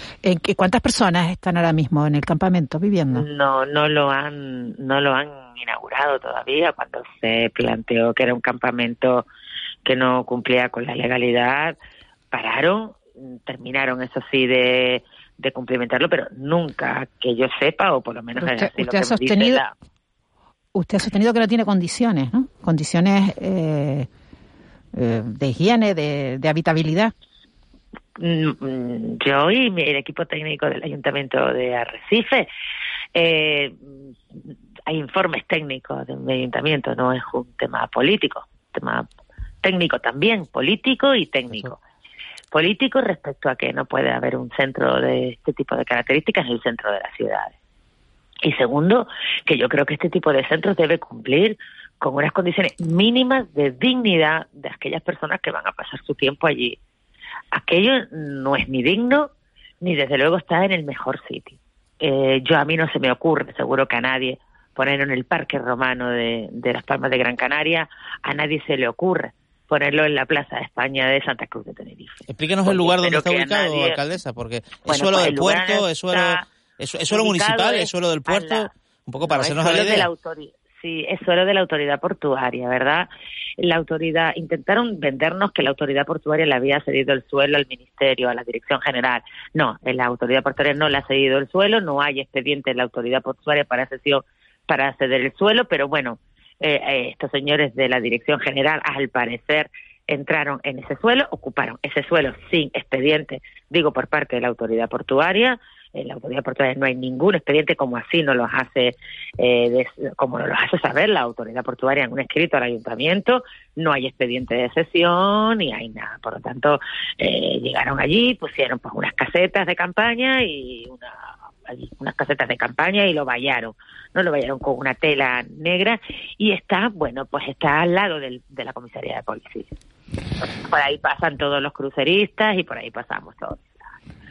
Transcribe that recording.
¿En qué, ¿Cuántas personas están ahora mismo en el campamento viviendo? No, no lo han, no lo han inaugurado todavía. Cuando se planteó que era un campamento que no cumplía con la legalidad, pararon, terminaron eso sí de, de cumplimentarlo, pero nunca que yo sepa, o por lo menos Usted, así lo usted que ha sostenido, la- usted ha sostenido que no tiene condiciones, ¿no? Condiciones eh, eh, de higiene, de, de habitabilidad. Mm, yo y el equipo técnico del Ayuntamiento de Arrecife. Eh, hay informes técnicos de mi ayuntamiento, no es un tema político, tema técnico también, político y técnico. Político respecto a que no puede haber un centro de este tipo de características en el centro de las ciudades. Y segundo, que yo creo que este tipo de centros debe cumplir con unas condiciones mínimas de dignidad de aquellas personas que van a pasar su tiempo allí. Aquello no es ni digno ni desde luego está en el mejor sitio. Eh, yo a mí no se me ocurre, seguro que a nadie, ponerlo en el Parque Romano de, de Las Palmas de Gran Canaria, a nadie se le ocurre ponerlo en la Plaza de España de Santa Cruz de Tenerife. Explíquenos el lugar donde está ubicado, alcaldesa, porque es suelo pues del puerto, es suelo, es, suelo municipal, es suelo del puerto, un poco para hacernos la idea. Sí, es suelo de la autoridad portuaria, ¿verdad? La autoridad, intentaron vendernos que la autoridad portuaria le había cedido el suelo al ministerio, a la dirección general. No, la autoridad portuaria no le ha cedido el suelo, no hay expediente en la autoridad portuaria para cesión, para ceder el suelo, pero bueno, eh, eh, estos señores de la dirección general, al parecer, entraron en ese suelo, ocuparon ese suelo sin expediente, digo por parte de la autoridad portuaria, en la autoridad portuaria no hay ningún expediente como así no los hace eh, como nos lo hace saber la autoridad portuaria en un escrito al ayuntamiento no hay expediente de sesión ni hay nada por lo tanto eh, llegaron allí pusieron pues unas casetas de campaña y una unas casetas de campaña y lo vallaron, ¿no? Lo vallaron con una tela negra y está, bueno, pues está al lado del, de la comisaría de policía. Por ahí pasan todos los cruceristas y por ahí pasamos todos.